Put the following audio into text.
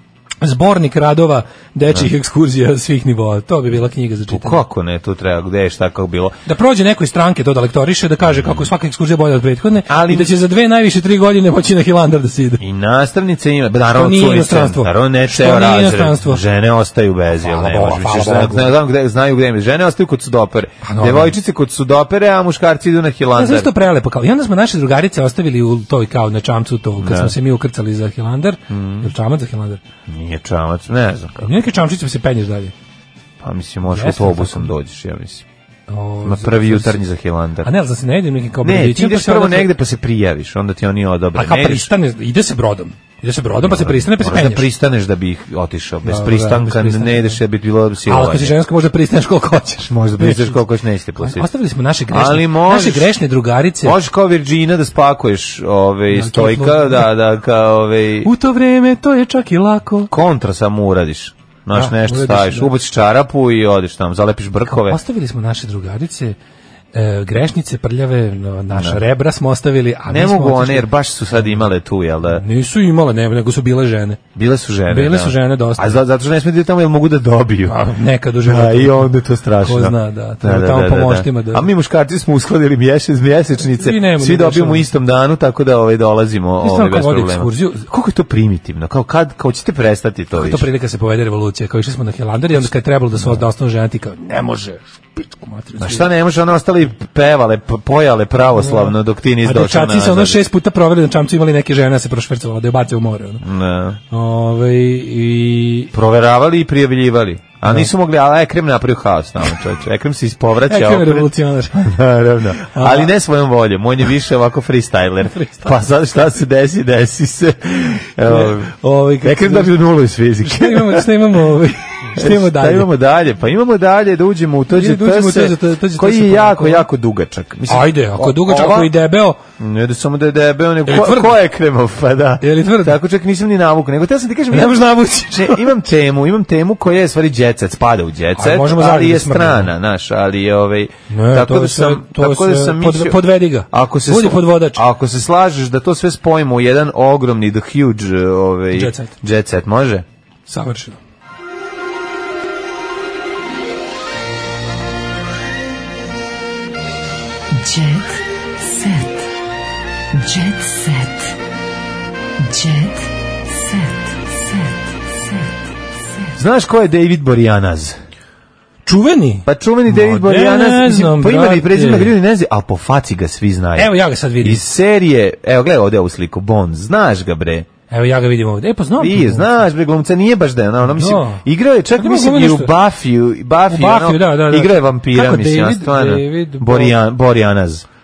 zbornik radova dečjih ekskurzija svih nivoa. To bi bila knjiga za čitanje. Kako ne, tu treba, gde je šta kako bilo. Da prođe neko iz stranke to da lektoriše, da kaže kako je svaka ekskurzija bolja od prethodne, Ali- ali i da će za dve najviše tri godine moći na Hilandar da se ide. I nastavnice ima, ba, naravno Što nije curice, inostranstvo. naravno ne Što ceo nije razred. inostranstvo. Žene ostaju bez, jel Hvala ne Bogu, možeš, hvala misliš, Bogu. Pa, ne znam gde, znaju gde, im je. žene ostaju kod sudopere, normalno. devojčice kod sudopere, a muškarci idu na Ja sam Hilandar. isto prelepo kao. I onda smo naše drugarice ostavili u toj kao na čamcu to kad Da. Mhm. smo se mi ukrcali za Hilandar, mm. čamac za Hilandar. Nije čamac, ne znam kako. Neki čamčić se penješ dalje. Pa mislim, možeš Jeste, autobusom tako. dođeš, ja mislim. O, Na za- prvi za- jutarnji za Hilandar. A ne, ali da se ne idem nekim kao Mhm. Ne, ti brodićem, pa ideš se prvo onda- negde pa se prijaviš, onda ti oni odobre. A Pa kao Ne ideš- pristane, ide se brodom. Ide se brodom, pa se pristane, pa se Moraš da penješ. pristaneš da bi ih otišao. Bez Da, da, bez pristanka pristanka. ne ideš, ja bi bilo Ali ako si silovanje. ženska, možda pristaneš koliko hoćeš. Možda pristaneš koliko još nećete Ali pustiti. Ostavili smo naše grešne, Ali možeš- naše grešne drugarice. Možeš kao Virgina da spakuješ ove, Na stojka, kiflu. da, da, kao ove, U to vreme to je čak i lako. kontra samo uradiš. Znaš, Da, nešto uradiš, staviš, da. pa, ubaciš čarapu i odeš tamo, zalepiš brkove. Ostavili smo naše drugarice, e, grešnice prljave, no, naša rebra smo ostavili, a Ne mi smo mogu one, pa, otišli- jer baš su sad imale tu, jel da? Nisu imale, ne, nego su bile žene. Bile su žene. Bile E, da. su žene Pa, dosta. A za- zato što ne smiju da idu tamo, jer mogu da dobiju. A, nekad u životu. Da, i onda je to strašno. Ko zna, da, treba tamo po moštima da- A mi muškarci smo uskladili mjesec, mjesečnice, I nema svi da dobijemo u dešava. istom danu, tako da ovaj, dolazimo Mislim, ovaj, ako bez vodi problema. ekskurziju- Kako je to primitivno? Kao, kad, kao ćete prestati to To više? prilika se povede revolucija, kao išli smo na Hilandar i onda kad je trebalo da se da osnovu žena ti kao, ne može, pičku materiju. A šta ne može, one ostali pevale, p- pojale pravoslavno dok ti nisi A došao dečaci se ono nazad. šest puta proverili na čamcu imali neke žene da se prošvercovala, da je bace u more. Ono. Ne. Ove, i... Proveravali i prijavljivali. A nisu mogli, ali Ekrem napravio haos tamo, čovječe. Ekrem se ispovraća. Ekrem je opet. revolucionar. Naravno. A- Ali ne svojom voljom, on je više ovako freestyler. Pa sad šta se desi, desi se. Evo, Ovaj, kako Ekrem se- dobio nulu iz fizike. Šta imamo, šta imamo, ovaj, šta imamo Šta dalje? imamo dalje? Pa imamo dalje da uđemo u tođe da uđemo u E, tse, TZTS, koji je jako, polako. jako dugačak. Ajde, ako je dugačak, ova- ako je i debeo, Ne da samo da je debeo, nego Je li ko, tvrd? ko je kremov, pa da. Je li tvrd? Tako čak nisam ni navuk, nego te sam ti kažem, ne imam, možeš navući. ne, imam temu, imam temu koja je stvari djecet, spada u djecet, Ali možemo ali zajedno je da smrdimo. strana, naš, ali je ovaj, Ne, tako to je da sve- sam, to je tako da sve- sam pod- mislio- podvedi ga. Ako se, Budi sla- podvodač. Ako se slažeš da to sve spojimo u jedan ogromni, the huge, ovaj, Jet set. jet set, može? Savršeno. Jet set. Jet set. Jet set. Set. Set. Znaš ko je David Borjanaz? Čuveni? Pa čuveni David ne Borjanaz, mislim, znam, po imenu i prezime brate. E, ljudi ne znaju, ali po faci ga svi znaju. Evo ja ga sad vidim. E. Iz serije, evo gledaj ovdje ovu sliku, Bond, znaš ga bre. Evo ja ga vidim ovdje. E, pa znam. Ti je, znaš bre, glumca nije baš da je ono, ono, mislim, Da. igrao je čak, Pa ne mislim, mogu i u nešto. Buffy, i Buffy, U Buffyu, ono, da, da, da. igrao je vampira, Kako, mislim, David- a stvarno, David Bo- Borjan, Borjanaz.